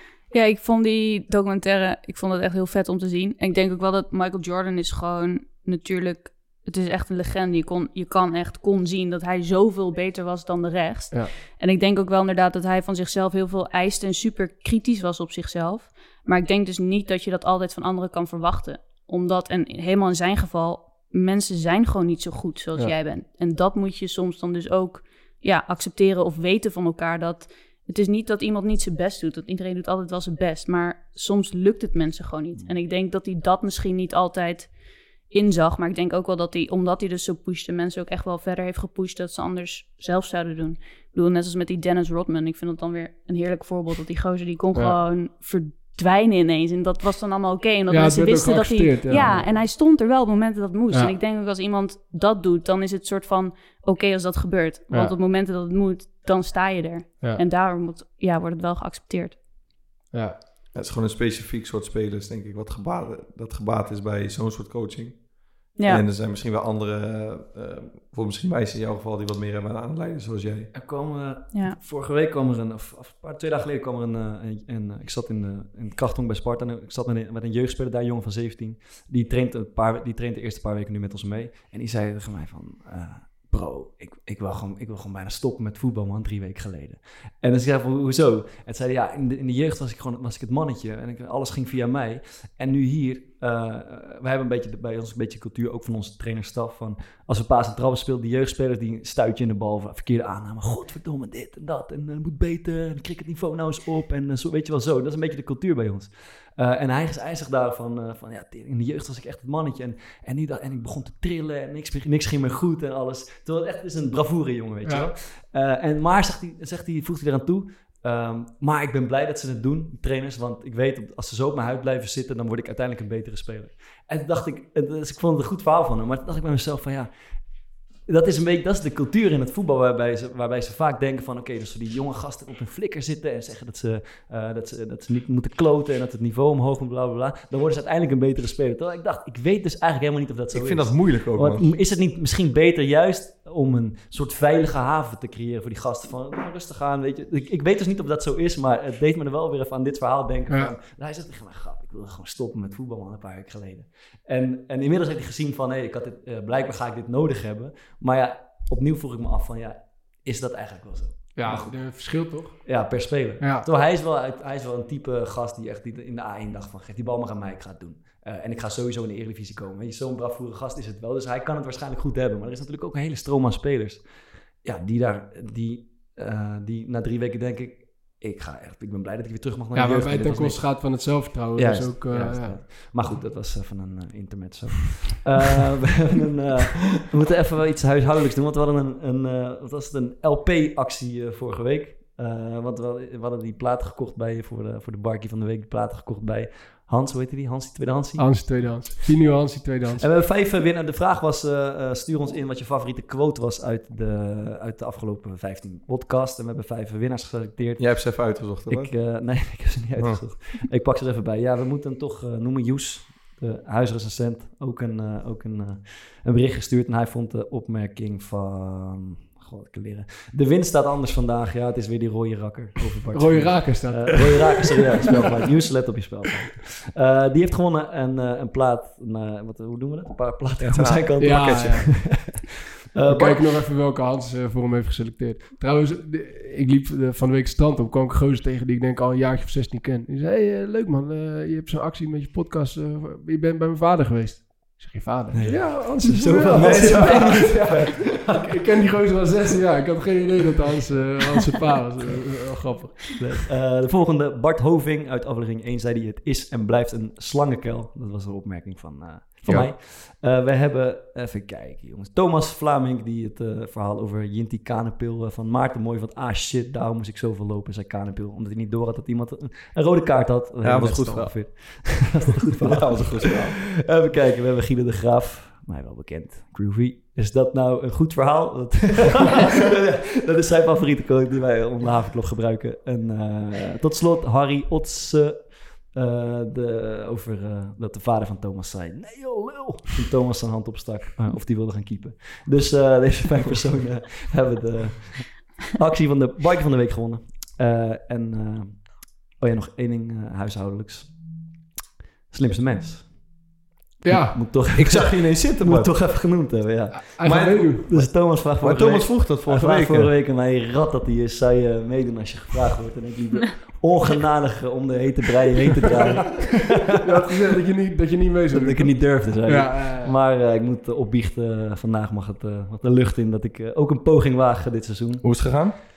Ja, ik vond die documentaire, ik vond het echt heel vet om te zien. En ik denk ook wel dat Michael Jordan is gewoon natuurlijk, het is echt een legende. Je, kon, je kan echt kon zien dat hij zoveel beter was dan de rest. Ja. En ik denk ook wel inderdaad dat hij van zichzelf heel veel eiste en super kritisch was op zichzelf. Maar ik denk dus niet dat je dat altijd van anderen kan verwachten. Omdat, en helemaal in zijn geval, mensen zijn gewoon niet zo goed zoals Ja. jij bent. En dat moet je soms dan dus ook ja, accepteren of weten van elkaar dat het is niet dat iemand niet zijn best doet. Dat iedereen doet altijd wel zijn best. Maar soms lukt het mensen gewoon niet. En ik denk dat hij dat misschien niet altijd inzag. Maar ik denk ook wel dat hij, omdat hij dus zo pushte, mensen ook echt wel verder heeft gepusht dat ze anders zelf zouden doen. Ik bedoel, net als met die Dennis Rodman. Ik vind dat dan weer een heerlijk voorbeeld. Dat die gozer die kon Ja. gewoon verdwijnen ineens. En dat was dan allemaal oké. En dat Ja, het mensen wisten dat hij... ja. Ja. en hij stond er wel op momenten dat het moest. Ja. En ik denk ook als iemand dat doet, dan is het soort van oké als dat gebeurt. Want Ja. op momenten dat het moet, dan sta je er. Ja. En daarom moet, ja, wordt het wel geaccepteerd. Ja, Het is gewoon een specifiek soort spelers, denk ik, wat gebaat, dat gebaat is bij zo'n soort coaching. Ja, En er zijn misschien wel andere, eh voor misschien meisjes in jouw geval, die wat meer hebben aan de leiden, zoals jij. Er komen, ja. vorige week kwam er een, of, of een paar, twee dagen geleden kwam er een, eh, een, een- ik zat in, de, in krachthong bij Sparta en ik zat met een, met een jeugdspeler daar, een jongen van 17. Die traint, een paar, die traint de eerste paar weken nu met ons mee. En die zei tegen mij van, eh, ik, ik, wil gewoon, ik wil gewoon bijna stoppen met voetbal, man, drie weken geleden. En dan zei ik van, hoezo? En zei hij, ja, in de, in de jeugd was ik gewoon was ik het mannetje en ik, alles ging via mij. En nu hier, eh wij hebben een beetje bij ons een beetje cultuur, ook van onze trainerstaf, van als we paas en trappen speelden, die jeugdspelers, die stuit je in de bal, verkeerde aanname, godverdomme, dit en dat, en het moet beter, en het niveau nou eens op, en eh, zo, weet je wel zo. Dat is een beetje de cultuur bij ons. Eh, en hij, hij zegt daarvan, eh, van ja, in de jeugd was ik echt het mannetje, en, en, nu dat, en ik begon te trillen, en niks, niks ging meer goed en alles. Terwijl het echt is een bravoure jongen, weet je wel. Eh, en maar, zegt hij, zegt hij, voegt hij eraan toe, Ehm, maar ik ben blij dat ze het doen, trainers. Want ik weet, dat als ze zo op mijn huid blijven zitten, dan word ik uiteindelijk een betere speler. En toen dacht ik, dus ik vond het een goed verhaal van hem. Maar toen dacht ik bij mezelf van ja, dat is een beetje, dat is de cultuur in het voetbal waarbij ze, waarbij ze vaak denken van, oké, dus die jonge gasten op een flikker zitten en zeggen dat ze, eh, dat ze, dat ze niet moeten kloten en dat het niveau omhoog moet, bla bla bla. Dan worden ze uiteindelijk een betere speler. Terwijl ik dacht, ik weet dus eigenlijk helemaal niet of dat zo Ik is. vind dat moeilijk ook. Want is het niet misschien beter juist om een soort veilige haven te creëren voor die gasten? Van "Nou, rustig aan, weet je. Ik, ik weet dus niet of dat zo is, maar het deed me er wel weer even aan dit verhaal denken. Ja. Van, hij zegt tegen mij, grap, ik wilde gewoon stoppen met voetbal man, een paar weken geleden. En, en inmiddels heeft hij gezien van, hé, ik had dit, eh, blijkbaar ga ik dit nodig hebben. Maar ja, opnieuw vroeg ik me af van, ja, is dat eigenlijk wel zo? Ja, goed. een verschil toch? Ja, per speler. Ja. Terwijl hij is, wel, hij is wel een type gast die echt in de A1 dacht van... geef die bal maar aan mij, ik ga het doen. Eh, en ik ga sowieso in de Eredivisie komen. Weet je, zo'n bravoure gast is het wel. Dus hij kan het waarschijnlijk goed hebben. Maar er is natuurlijk ook een hele stroom aan spelers... Ja, die daar... Die, eh, die na drie weken denk ik... Ik ga echt... Ik ben blij dat ik weer terug mag naar Ja, de jeugd. waarbij het koste gaat van het zelfvertrouwen. Juist, dus ook, eh, juist, ja. ja. Maar goed, dat was even een uh, intermezzo. Eh, we, een, eh, we moeten even wel iets huishoudelijks doen, want we hadden een, een, eh, wat was het, een LP-actie eh, vorige week. Eh, want we, we hadden die platen gekocht bij, voor de, voor de barkie van de week, die platen gekocht bij Hans, hoe heet die? Hans, die tweede Hansie. Hansie tweedehands. Vinyl Hansie tweedehands. En we hebben vijf uh, winnaars. De vraag was, uh, uh, stuur ons in wat je favoriete quote was uit de, uit de afgelopen 15 podcasts. En we hebben vijf winnaars geselecteerd. Jij hebt ze even uitgezocht, ik, uh, Nee, ik heb ze niet uitgezocht. Oh. Ik pak ze er even bij. Ja, we moeten hem toch noemen. Joes, de huisrecensent, ook een, ook een, een bericht gestuurd. En hij vond de opmerking van... God, ik leren. De wind staat anders vandaag. Ja, het is weer die rode rakker. Rode raker staat. Uh, rode rakker, sorry, ja, spelfout. Nieuws, let op je spelfout. Uh, die heeft gewonnen een, uh, een plaat. Een, wat, hoe doen we dat? Een paar platen aan zijn kant. Ja, ja. Uh, We kijken nog even welke Hans uh, voor hem heeft geselecteerd. Trouwens, de, ik liep van de week stand op. kwam ik een gozer tegen die ik denk al een jaartje of 16 ken. Die zei, hey, leuk man, je hebt zo'n actie met je podcast. je bent bij mijn vader geweest. Ik zeg, je vader? Nee. Ja, Hans is zoveel ja, mensen. Ja. ik, ik ken die gozer al 16 jaar. Ik had geen idee dat Hans, uh, Hans zijn pa was. Uh, wel grappig. Uh, de volgende, Bart Hoving uit aflevering 1 zei hij... het is en blijft een slangenkel. Dat was een opmerking van, uh, van ja. mij. Uh, we hebben, even kijken jongens... Thomas Vlaming, die het uh, verhaal over Jinti Kanepil van Maarten mooi van... ah shit, daarom moest ik zoveel lopen, zei Kanepil. Omdat hij niet door had dat iemand een, een rode kaart had. Ja, dat was goed verhaal. dat was een goed verhaal. Ja, dat was een goed verhaal. even kijken, we hebben Guido de Graaf... mij wel bekend, Groovy. Is dat nou een goed verhaal? Dat, dat is zijn favoriete code die wij om de havenklok gebruiken. En tot slot Harry Otse... Uh, de, over uh, dat de vader van Thomas zei: Nee, joh, lul. Toen Thomas zijn hand opstak, uh, of die wilde gaan keepen. Dus deze vijf personen hebben de actie van de bike van de week gewonnen. en, oh ja, nog één ding huishoudelijks: Slimste mens. Ja, moet toch ik zag je ineens zitten, Moet toch even genoemd hebben, ja. Hij maar dus Thomas vraagt maar Thomas vroeg dat vorige week. vorige week aan mij, rat dat hij is, zou je meedoen als je gevraagd wordt? En ik liep ongenadig om de hete breien heen te draaien. je had gezegd dat je niet, dat je niet mee zou Dat ik het niet durfde, zei ja, uh, Maar uh, ik moet uh, opbiechten, vandaag mag het uh, de lucht in, dat ik ook een poging waag dit seizoen. Hoe is het gegaan?